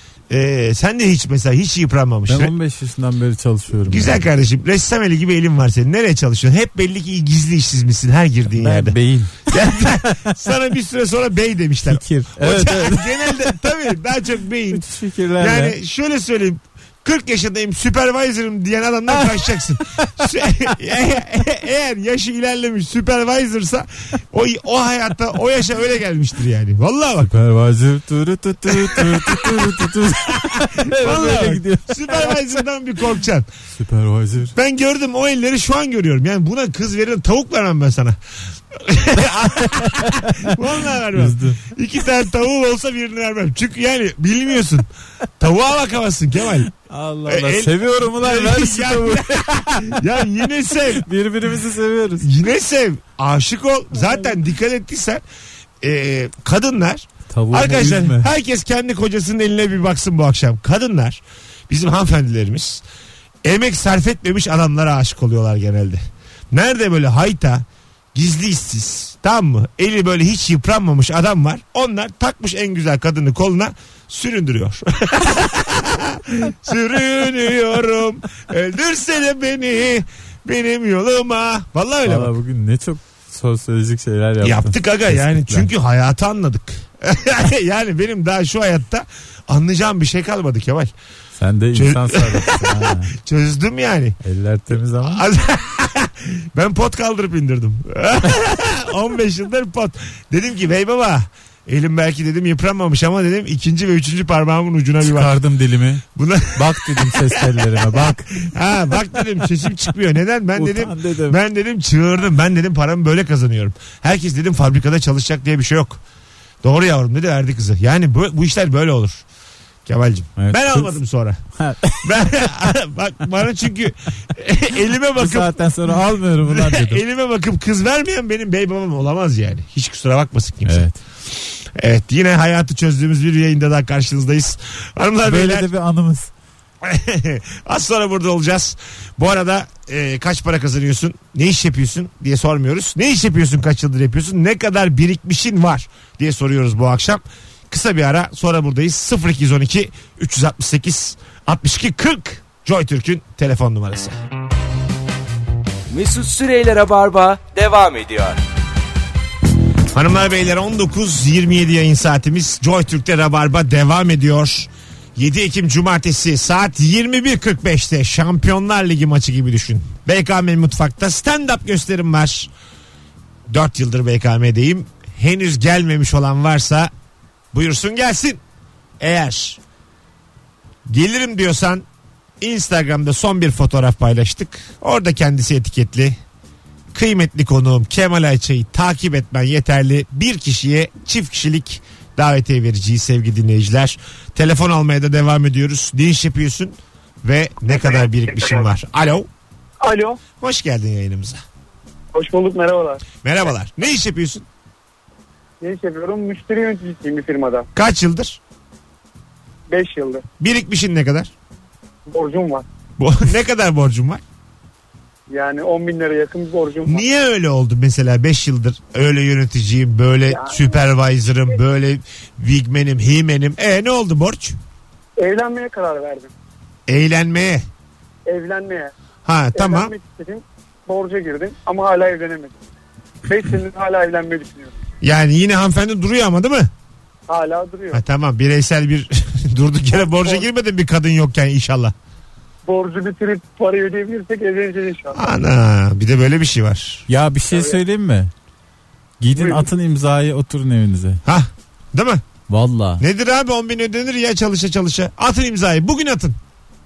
e, sen de hiç mesela hiç yıpranmamış. Ben 15 yaşından beri çalışıyorum. Şey- Güzel yani. kardeşim ressam eli gibi elin var senin. Nereye çalışıyorsun? Hep belli ki gizli işsiz misin her girdiğin Ben yerde. beyin. Sana bir süre sonra bey demişler. Fikir. Evet, Evet evet. Genelde tabii daha çok beyin. Müthiş fikirlerle. Yani şöyle söyleyeyim. 40 yaşındayım supervisor'ım diyen adamdan kaçacaksın. Sü- e- e- Eğer yaşı ilerlemiş supervisor'sa o, o hayatta o yaşa öyle gelmiştir yani. Vallahi bak. Pervazir turu tu tu tu tu tu tu tu. Vallahi Böyle bak. gidiyor. Supervisor'dan bir korkacaksın. Süpervizör. Ben gördüm o elleri şu an görüyorum. Yani buna kız verin tavuk vermem ben sana. Vallahi vermem. Üzdü. İki tane tavuğum olsa birini vermem. Çünkü yani bilmiyorsun. Tavuğa bakamazsın Kemal. Allah E, Allah. el- Seviyorum ulan. Ver şu Ya- tavuğu. Ya yine sev. Birbirimizi seviyoruz. Yine sev. Aşık ol. Zaten dikkat ettiysen e, kadınlar Tavuğumu arkadaşlar üzme. herkes kendi kocasının eline bir baksın bu akşam. Kadınlar bizim hanımefendilerimiz emek sarf etmemiş adamlara aşık oluyorlar genelde. Nerede böyle hayta gizli işsiz tamam mı? Eli böyle hiç yıpranmamış adam var. Onlar takmış en güzel kadını koluna süründürüyor. Sürünüyorum. Öldürsene beni. Benim yoluma. Vallahi öyle bak. Valla bugün ne çok sosyolojik şeyler yaptın. Yaptık aga yani Tespitler. çünkü hayatı anladık. yani benim daha şu hayatta anlayacağım bir şey kalmadı Kemal. Sen de Çö- insan sarrafısın ha. Çözdüm yani. Eller temiz ama. Az- ben pot kaldırıp indirdim. 15 yıldır pot. Dedim ki bey baba elim belki dedim yıpranmamış ama dedim ikinci ve üçüncü parmağımın ucuna bir bak. Çıkardım dilimi. Buna, Bak dedim ses tellerime bak. ha bak dedim sesim çıkmıyor. Neden? Ben dedim Utan dedim. Ben dedim çığırdım. Ben dedim paramı böyle kazanıyorum. Herkes dedim fabrikada çalışacak diye bir şey yok. Doğru yavrum dedi verdi kızı. Yani bu, bu işler böyle olur. Kemal'cim. Evet, ben kız- almadım sonra. Ha. ben, bak bana çünkü elime Bu bakıp saatten sonra almıyorum ulan dedim. elime bakıp kız vermeyen benim bey babam olamaz yani. Hiç kusura bakmasın kimse. Evet. Evet. yine hayatı çözdüğümüz bir yayında daha karşınızdayız. Hanımlar Böyle beyler de bir anımız. Az sonra burada olacağız. Bu arada e, kaç para kazanıyorsun? Ne iş yapıyorsun diye sormuyoruz. Ne iş yapıyorsun? Kaç yıldır yapıyorsun? Ne kadar birikmişin var diye soruyoruz bu akşam. Kısa bir ara sonra buradayız. 0212 368 62 40 Joy Türk'ün telefon numarası. Mesut Süreyler'e barba devam ediyor. Hanımlar beyler 19.27 yayın saatimiz Joy Türk'te Rabarba devam ediyor. 7 Ekim Cumartesi saat 21.45'te Şampiyonlar Ligi maçı gibi düşün. BKM Mutfak'ta stand-up gösterim var. 4 yıldır BKM'deyim. Henüz gelmemiş olan varsa buyursun gelsin. Eğer gelirim diyorsan Instagram'da son bir fotoğraf paylaştık. Orada kendisi etiketli kıymetli konuğum Kemal Ayça'yı takip etmen yeterli. Bir kişiye çift kişilik davetiye vereceğiz sevgili dinleyiciler. Telefon almaya da devam ediyoruz. Ne iş yapıyorsun ve ne kadar birikmişin var? Alo. Alo. Hoş geldin yayınımıza. Hoş bulduk merhabalar. Merhabalar. Ne iş yapıyorsun? Ne iş yapıyorum? Müşteri yöneticisiyim bir firmada. Kaç yıldır? 5 yıldır. Birikmişin ne kadar? Borcum var. Bu, ne kadar borcun var? Yani 10 bin lira yakın bir borcum var. Niye öyle oldu mesela 5 yıldır öyle yöneticiyim, böyle supervisor'ım, böyle wigman'im, himenim. E ne oldu borç? Evlenmeye karar verdim. Eğlenmeye. Evlenmeye. Ha tamam. Evlenmek istedim. Borca girdim ama hala evlenemedim. 5 senedir hala evlenmeyi düşünüyorum. Yani yine hanımefendi duruyor ama değil mi? Hala duruyor. Ha, tamam bireysel bir durduk yere borca girmedin bir kadın yokken inşallah. borcu bitirip parayı ödeyebilirsek evleneceğiz inşallah. Ana bir de böyle bir şey var. Ya bir şey söyleyeyim mi? Gidin Buyurun. atın imzayı oturun evinize. Hah değil mi? Valla. Nedir abi 10 bin ödenir ya çalışa çalışa. Atın imzayı bugün atın.